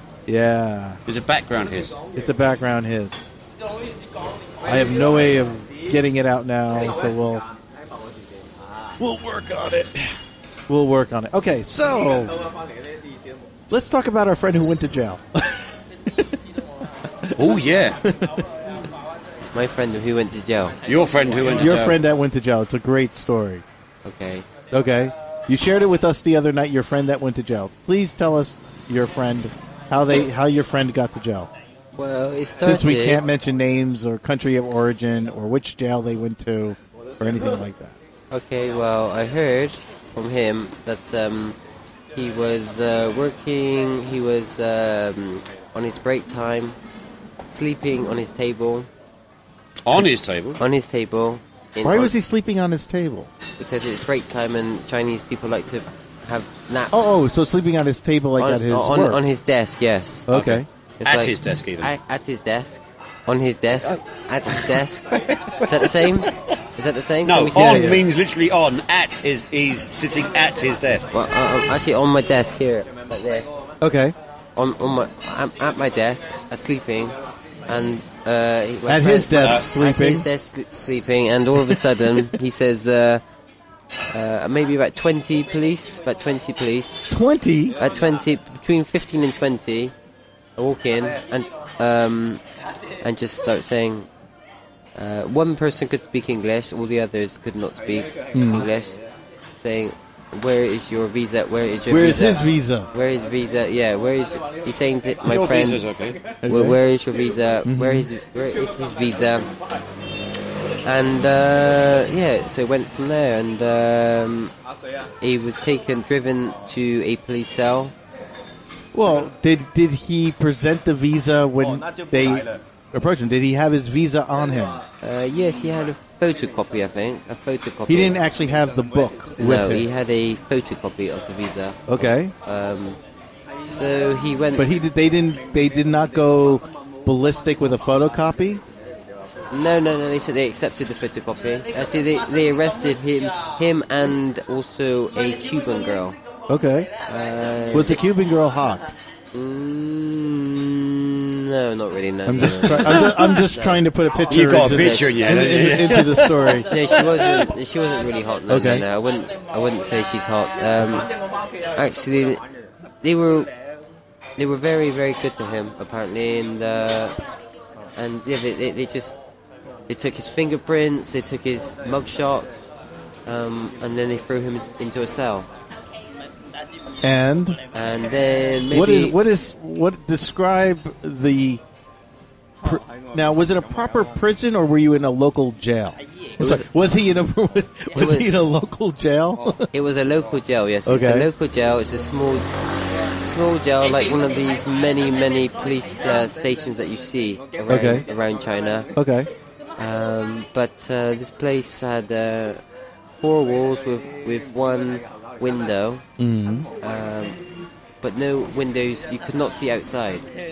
Yeah, There's a background hiss. it's a background hiss. I have no way of getting it out now, so we'll We'll work on it. we'll work on it. Okay, so let's talk about our friend who went to jail. Oh yeah, My friend who went to jail. your friend who went. to Your jail. friend that went to jail. It's a great story. Okay. Okay, you shared it with us the other night. Your friend that went to jail. Please tell us your friend how they how your friend got to jail. Well, it started. Since we can't mention names or country of origin or which jail they went to or anything like that. Okay, well, I heard from him that um, he was uh, working, he was um, on his break time, sleeping on his table, on his table. on his table. in- Why on- was he sleeping on his table? Because it's break time and Chinese people like to have naps. Oh, oh, so sleeping on his table like on, at his on, work. on his desk, yes. okay. It's At his desk, even. Oh. At, at his desk. On his desk. At his desk. Is that the same? Is that the same? Can No, we on say- yeah. means literally on. At his, he's sitting at his desk. Well, I- I'm actually on my desk here, like this. Okay. on, on my I'm at my desk, uh, sleeping, and uh, he- my At his friend- desk, At sleeping. his desk, sl- sleeping, and all of a sudden he says, uh, uh, maybe about twenty police, about twenty police, 20. about twenty between fifteen and twenty. I walk in and um, and just start saying. Uh, one person could speak English, all the others could not speak Hmm. English. Saying, "Where is your visa? Where is your Where is visa?" his visa? Where is visa? Yeah, where is he's saying to my Your friend? visa's okay. "Where- where is your visa? Mm-hmm. Where is where is his visa? And uh, yeah, so it went from there, and um, he was taken, driven to a police cell. Well, did did he present the visa when they approached him? Did he have his visa on him? Uh, yes, he had a photocopy, I think, a photocopy. He didn't actually have the book with No, him. he had a photocopy of the visa. okay. Um, so he went. But he did, they didn't they did not go ballistic with a photocopy. No, no, no. They said they accepted the photocopy. Actually, they, they arrested him, him, and also a Cuban girl. Okay. Uh, Was the Cuban girl hot? Mm, no, not really. No, I'm no, just, no. try- I'm just, I'm just trying to put a picture. You got a into picture in the, your in- head, in- into the story. No, she wasn't. She wasn't really hot. No, Okay. no, no. I wouldn't. I wouldn't say she's hot. Um, actually, they were they were very very good to him apparently, and uh, and yeah, they, they, they just they took his fingerprints, they took his mug shots, um, and then they threw him into a cell. And And then maybe what is what is what describe the? Pr- now, was it a proper prison or were you in a local jail? I'm was- sorry, was he in a was, was- Oh. he in a local jail? It was a local jail, yes. It's Okay. a local jail. It's a small, small jail, like one of these many, many police uh, stations that you see around, Okay. around China. okay. Um, but uh, this place had uh, four walls with with one window, Mm. um, but no windows. You could not see outside.